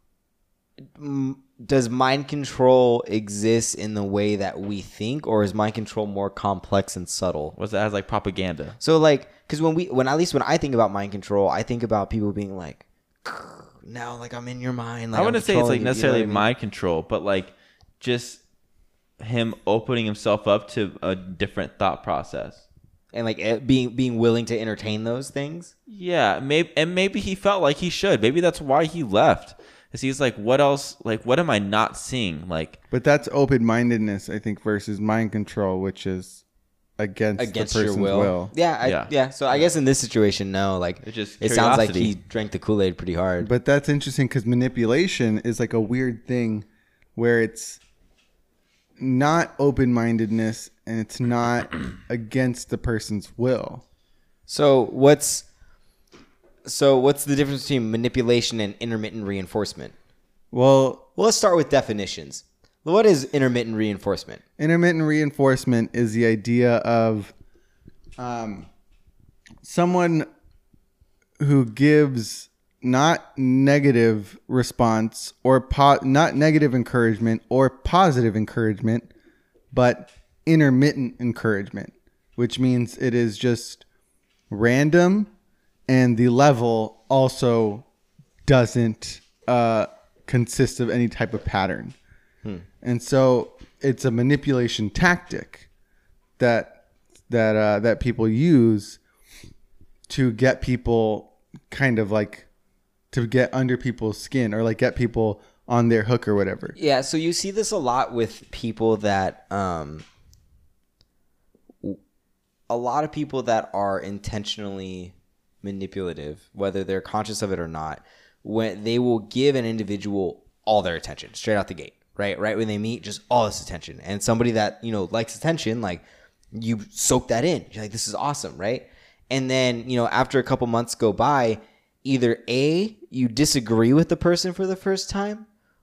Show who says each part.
Speaker 1: m- does mind control exist in the way that we think, or is mind control more complex and subtle?
Speaker 2: What's that as like propaganda?
Speaker 1: So like, because when we, when at least when I think about mind control, I think about people being like, now like I'm in your mind. Like,
Speaker 2: I
Speaker 1: I'm
Speaker 2: wouldn't say it's
Speaker 1: controlling
Speaker 2: like
Speaker 1: you," you know
Speaker 2: necessarily
Speaker 1: what I mean?
Speaker 2: mind control, but like just him opening himself up to a different thought process.
Speaker 1: and like eh, being being willing to entertain those things.
Speaker 2: Yeah, maybe and maybe he felt like he should. Maybe that's why he left. Cuz he's like what else like what am I not seeing? Like
Speaker 3: But that's open mindedness, I think, versus mind control, which is against,
Speaker 1: against
Speaker 3: the
Speaker 1: your
Speaker 3: person's
Speaker 1: will.
Speaker 3: will.
Speaker 1: Yeah, I, yeah,
Speaker 2: Yeah.
Speaker 1: So I guess in this situation, no. Like
Speaker 2: It's just
Speaker 1: it sounds like
Speaker 2: curiosity.
Speaker 1: he drank the Kool Aid pretty hard.
Speaker 3: But that's interesting because manipulation is like a weird thing where it's not open mindedness and it's not against the person's will.
Speaker 1: so what's so what's the difference between manipulation and intermittent reinforcement?
Speaker 3: Well,
Speaker 1: Well, let's start with definitions. What is intermittent reinforcement?
Speaker 3: intermittent reinforcement is the idea of um, someone who gives not negative response or po- not negative encouragement or positive encouragement but intermittent encouragement which means it is just random and the level also doesn't uh, consist of any type of pattern and so it's a manipulation tactic that that uh, that people use to get people kind of like to get under people's skin or like get people on their hook or whatever.
Speaker 1: Yeah, so you see this a lot with people that um w- a lot of people that are intentionally manipulative, whether they're conscious of it or not, when they will give an individual all their attention straight out the gate, right? Right when they meet, just all this attention. And somebody that, you know, likes attention, like you soak that in. You're like, this is awesome, right? And then, you know, after a couple months go by, either A, you disagree with the person for the first time,